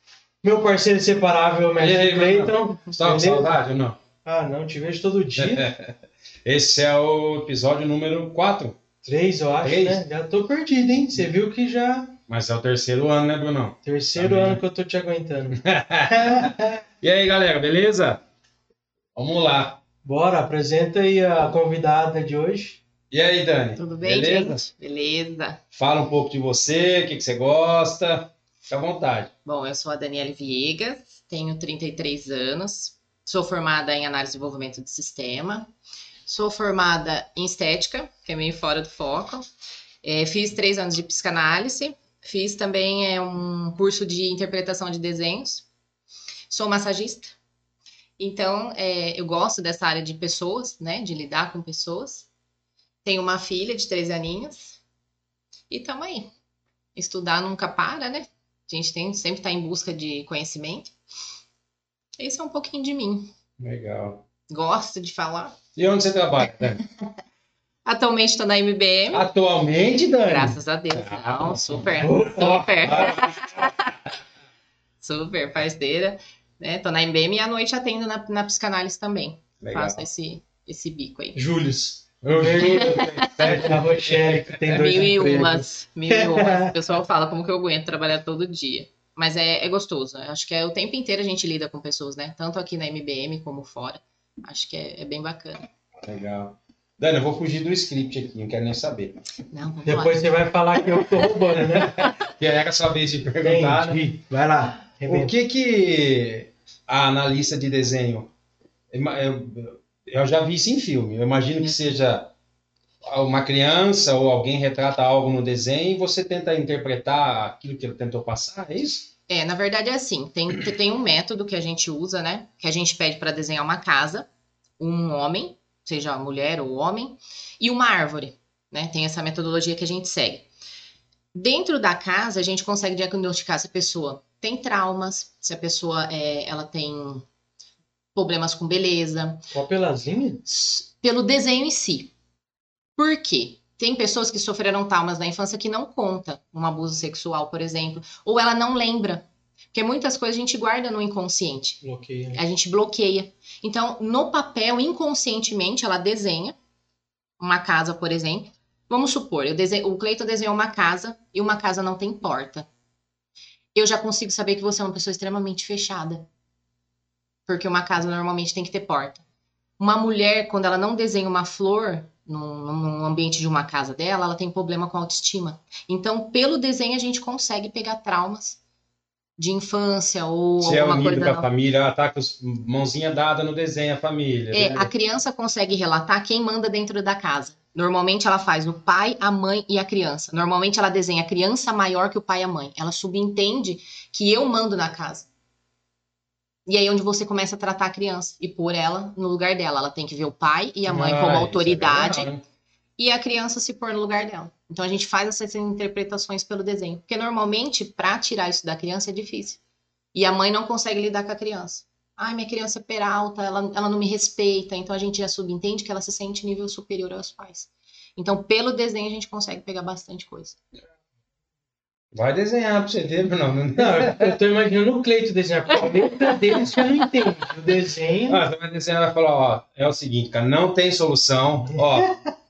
Meu parceiro inseparável, Mestre Clayton. Tá com saudade ou não? Ah, não, te vejo todo dia. Esse é o episódio número 4, Três, eu acho, Três? né? Já tô perdido, hein? Você viu que já. Mas é o terceiro ano, né, Brunão? Terceiro Tá bem. ano que eu tô te aguentando. E aí, galera, beleza? Vamos lá. Bora, apresenta aí a convidada de hoje. E aí, Dani? Tudo bem, beleza? gente? Beleza. Fala um pouco de você, o que, que você gosta. Fica à vontade. Bom, eu sou a Daniele Viegas, tenho 33 anos, sou formada em análise e desenvolvimento de sistema, sou formada em estética, que é meio fora do foco, É, fiz três anos de psicanálise, fiz também é, um curso de interpretação de desenhos, sou massagista, então é, eu gosto dessa área de pessoas, né, de lidar com pessoas. Tenho uma filha de três aninhos e estamos aí. Estudar nunca para, né? A gente tem, sempre está em busca de conhecimento. Esse é um pouquinho de mim. Legal. Gosto de falar. E onde você trabalha, Dani? Atualmente estou na MBM. Atualmente, Dani? Graças a Deus. Ah, Não, super. Super. Super parceira. Né? Tô na MBM e à noite atendo na, na psicanálise também. Legal. Faço esse, esse bico aí. Július. Eu vejo a Rochelle que tem dois Mil e empregos. umas. Mil e umas. O pessoal fala como que eu aguento trabalhar todo dia. Mas é, é gostoso. Eu Acho que é o tempo inteiro a gente lida com pessoas, né? Tanto aqui na MBM como fora. Acho que é, é bem bacana. Legal. Dani, eu vou fugir do script aqui, não quero nem saber. Não, Depois lá. você vai falar que eu tô roubando, né? Que era sua vez de perguntar, né? Vai lá. O arrebenta. que que a analista de desenho, eu, eu já vi isso em filme, eu imagino que seja uma criança ou alguém retrata algo no desenho e você tenta interpretar aquilo que ele tentou passar, é isso? É, na verdade é assim, tem, tem um método que a gente usa, né? Que a gente pede para desenhar uma casa, um homem, seja mulher ou homem, e uma árvore, né? Tem essa metodologia que a gente segue. Dentro da casa, a gente consegue diagnosticar se a pessoa tem traumas, se a pessoa é, ela tem problemas com beleza, Só pelas linhas? pelo desenho em si. Por quê? Tem pessoas que sofreram traumas na infância que não conta um abuso sexual, por exemplo, ou ela não lembra. Porque muitas coisas a gente guarda no inconsciente, Bloqueia. a gente bloqueia. Então, no papel, inconscientemente, ela desenha uma casa, por exemplo. Vamos supor, eu dese... o Cleiton desenhou uma casa e uma casa não tem porta. Eu já consigo saber que você é uma pessoa extremamente fechada. Porque uma casa normalmente tem que ter porta. Uma mulher, quando ela não desenha uma flor num ambiente de uma casa dela, ela tem problema com autoestima. Então, pelo desenho, a gente consegue pegar traumas de infância ou Se é alguma unido coisa com a não. família, tá com mãozinha dada no desenho, a família. É, né? a criança consegue relatar quem manda dentro da casa. Normalmente ela faz o pai, a mãe e a criança. Normalmente ela desenha a criança maior que o pai e a mãe. Ela subentende que eu mando na casa. E aí é onde você começa a tratar a criança e pôr ela no lugar dela. Ela tem que ver o pai e a mãe Ah, como é autoridade hein? e a criança se pôr no lugar dela. Então a gente faz essas interpretações pelo desenho. Porque normalmente, para tirar isso da criança é difícil. E a mãe não consegue lidar com a criança. Ai, minha criança é peralta, ela, ela não me respeita. Então a gente já subentende que ela se sente nível superior aos pais. Então, pelo desenho, a gente consegue pegar bastante coisa. Vai desenhar pra você ver, Bruno. Não, Não, eu tô imaginando o Cleito desenhar, porque a letra dele você não entende. O desenho. Ah, você vai desenhar e vai falar, ó, é o seguinte, cara, não tem solução, ó,